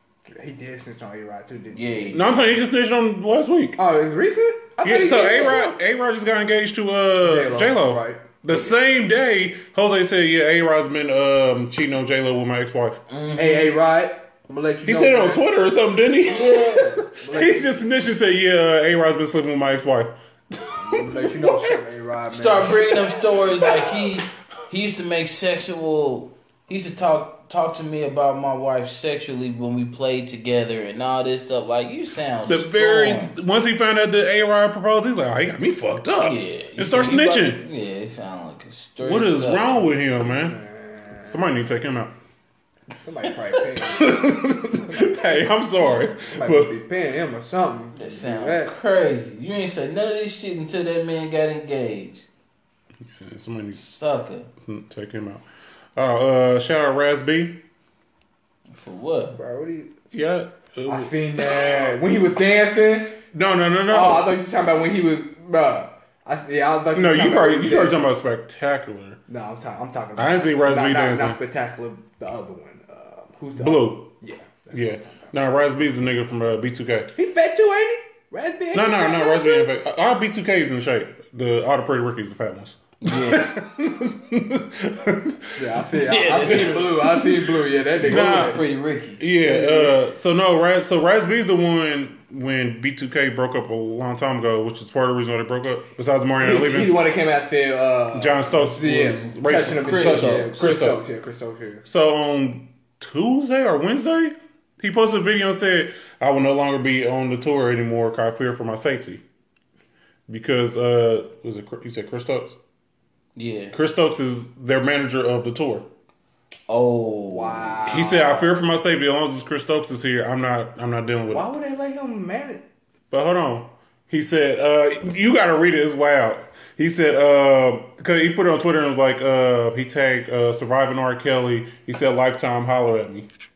He did snitch on A Rod too, didn't he? yeah. No, I'm saying he just snitched on last week. Oh, it's recent. I thought Yeah, he so did. A Rod, A Rod just got engaged to uh J-Lo, J Lo. right. The same day, Jose said, "Yeah, A Rod's been um, cheating on J Lo with my ex wife." Hey, A Rod. I'm gonna let you He know. said it on man. Twitter or something, didn't he? Yeah. he just initially said, "Yeah, A Rod's been sleeping with my ex wife." I'm gonna let you know something, A Rod. Man. Start bringing up stories like he he used to make sexual. He used to talk talk to me about my wife sexually when we played together and all this stuff. Like you sound The scorned. very once he found out that A Rod proposed, he's like, "Oh, he got me fucked up," yeah. you and start sound- you snitching. about- yeah, it sound like a straight. what is sucker. wrong with him, man? Somebody need to take him out. Somebody probably paying. hey, I'm sorry, Might but be paying him or something. That sound Yeah. crazy. You ain't said none of this shit until that man got engaged. somebody needs Sucker. to take him out. Oh, uh, shout out Rasby. For what? Bro, what do you? Yeah. Uh, I seen that when he was dancing. No, no, no, no. Oh, I thought you were talking about when he was, bro. I, yeah, I thought you No, were you talking probably about you probably talking about spectacular. No, I'm talking. I'm talking. About I ain't seen Rise not, B not, dancing. Not spectacular. The other one. Uh, who's the Blue. Yeah. that's what Yeah. I'm talking about. No, Rise B is a nigga from uh, B2K. He fat too, ain't he? Red B. No, no, no, Rise B ain't fake. All B2K is in shape. The all the pretty rookies, the fat ones. Yeah. Yeah, I see. Yeah, I, I that's see blue. I see blue. Yeah, that nigga. It Nah. was pretty Ricky. Yeah. Uh, so no, Raz. So Raz B is the one when B2K broke up a long time ago, which is part of the reason why they broke up. Besides Mario He, he the leaving, one that came out and said, uh, John Stokes was yeah, raped. touching up his Christo. stuff. Yeah, Christo. Christo. Yeah, Christo. So on Tuesday or Wednesday, He posted a video and said, "I will no longer be on the tour anymore. 'cause I fear for my safety." Because uh, was it Chr- you said Chris Stokes? Yeah. Chris Stokes is their manager of the tour. Oh wow. He said, "I fear for my safety. As long as Chris Stokes is here, I'm not. I'm not dealing with Why it." would they let him manage? But hold on. He said, uh, you gotta read it, it's wild. He said, uh, cause he put it on Twitter and was like, uh, he tagged, uh, surviving R. Kelly. He said, lifetime holler at me.